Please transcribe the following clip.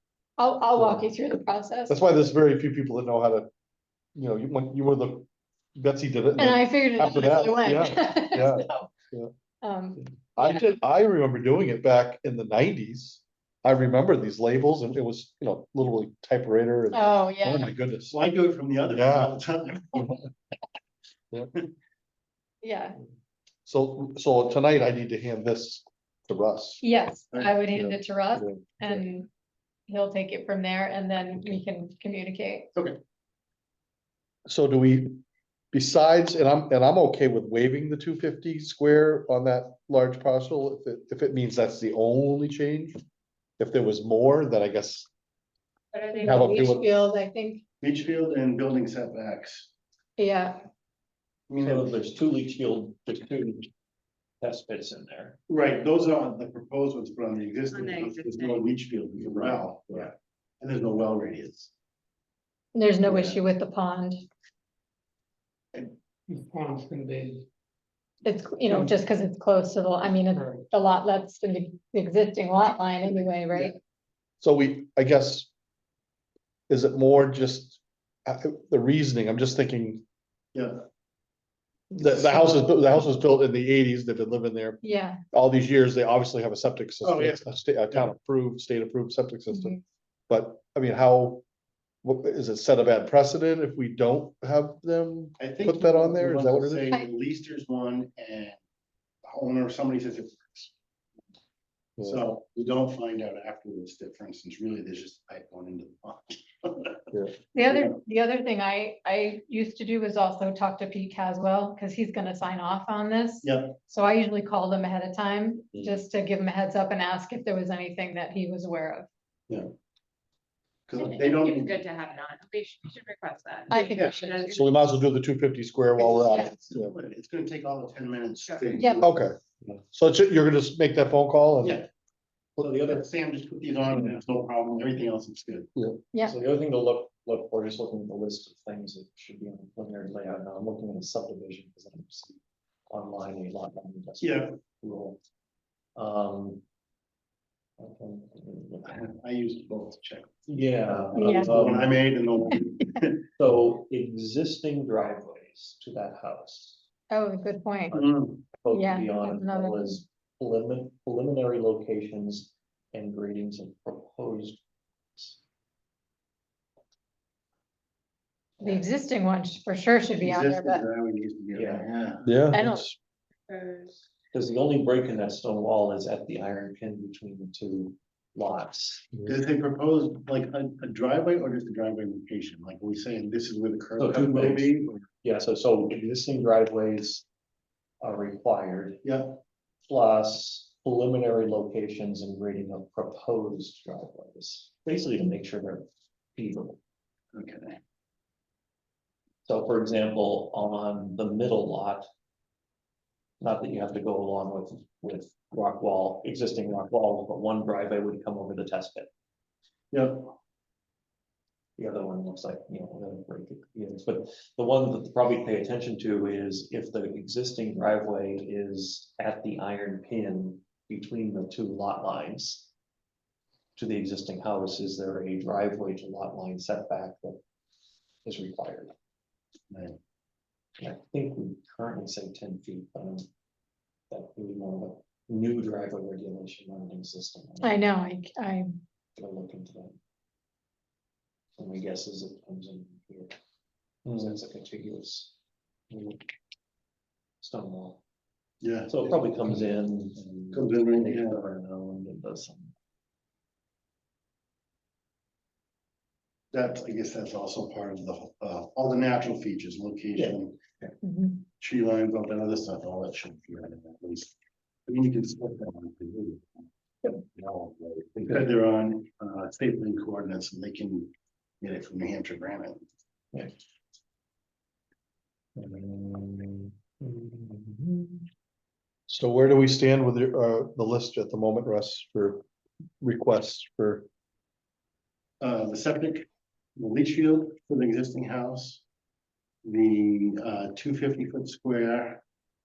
I'll, I'll walk you through the process. that's why there's very few people that know how to, you know, you, when you were the, Betsy did it. And I figured it out After as I that, went. yeah. So, Um, I did, I remember doing it back in the nineties. I remember these labels and it was, you know, literally typewriter and, oh, oh yeah, my goodness. So I do it from the other. Yeah. all the time. yeah, So, so tonight I need to hand this to Russ. yes, Right, I would hand it to Russ Yeah, and he'll take it from there and then we can communicate. So do we, besides, and I'm, and I'm okay with waiving the two fifty square on that large parcel, if it, if it means that's the only change. If there was more, then I guess, But I think How about on each people- field, I think, Leach field and building setbacks. yeah, I mean, So there's two leach field, there's two test pits in there. Right, those are the proposed ones, but on the existing, On the there's there's no leach field, there's a well, yeah, Right. and there's no well radius. there's no Yeah. issue with the pond. Pond's gonna be. It's, you know, just because it's close to the, I mean, it's the lot, that's the existing lot line anyway, right? so we, I guess. Is it more just, uh, the reasoning, I'm just thinking, Yeah, the, the house is, the house was built in the eighties, they've been living there Yeah. all these years, they obviously have a septic Oh, system, yeah. it's a sta- a town approved, state approved septic system. mhm. But, I mean, how, what, is it set a bad precedent if we don't have them? I think. Put that on there, you is want that to what say it At least there's one and the owner, somebody says it works. So we don't find out afterwards that, for instance, really there's just a pipe going into the pond. The other, the other thing I, I used to do was also talk to Pete Caswell, because he's gonna sign off on this. Yeah. So I usually called him ahead of time, Mm. just to give him a heads up and ask if there was anything that he was aware of. Cause I they think don't, It's good to have it on. We should, we should request that. I think Yeah. we should, So we might as well do the two fifty square while we're at it. Yeah. it's gonna take all the ten minutes. Sure. to- Yeah. Okay, so it's- you're gonna just make that phone call and? Yeah. Well, the other, Sam, just put these on and that's no problem, everything else is good. Yeah. So the other thing to look, look, we're just looking at the list of things that should be on the preliminary layout. Now I'm looking at the subdivision because I'm seeing online a lot. on the Yeah. rule. Um. okay, I- I used both to check. Yeah. Yeah. The one I um, made and the one. So existing driveways to that house. oh, good point, Mm, both Yeah, beyond that's another- was prelimin- preliminary locations and gradings of proposed. the existing one sh- for sure should be on there, existing but driveway needs to be on there, Yeah. I don't- it's- There's- Because the only break in that stone wall is at the iron pin between the two lots. yeah. Does they propose like a, a driveway or just a driveway location? Like, are we saying this is where the So curb two cut will ways. be? Yeah, so so existing driveways are required Yeah, plus preliminary locations and grading of proposed driveways. Basically to make sure they're feasible. okay. So for example, on the middle lot. Not that you have to go along with, with rock wall, existing rock wall, but one driveway would come over the test pit. Yeah, The other one looks like, you know, we're gonna break it, you know, but the one that to probably pay attention to is if the existing driveway is at the iron pin. Between the two lot lines. To the existing house, is there a driveway to lot line setback that is required? Right. And I think we currently say ten feet, but um, that would be more of a new driveway regulation than an existing. one I know, I, I, to look into that. So my guess is it comes in here, Hmm. because that's a contiguous. mm, Stone wall, yeah. so it probably comes in. and Comes in right makes here. it around and does some- That, I guess that's also part of the, uh, all the natural features, location, mhm. tree lines, all that other stuff, all that should be on it at least. I mean, you can split that one. if you really want. They said they're on, uh, state link coordinates and they can get it from New Hampshire granite. Mm, Hmm. mm, So where do we stand with the, uh, the list at the moment, Russ, for requests for, Uh, the septic, the leach field for the existing house. The, uh, two fifty foot square.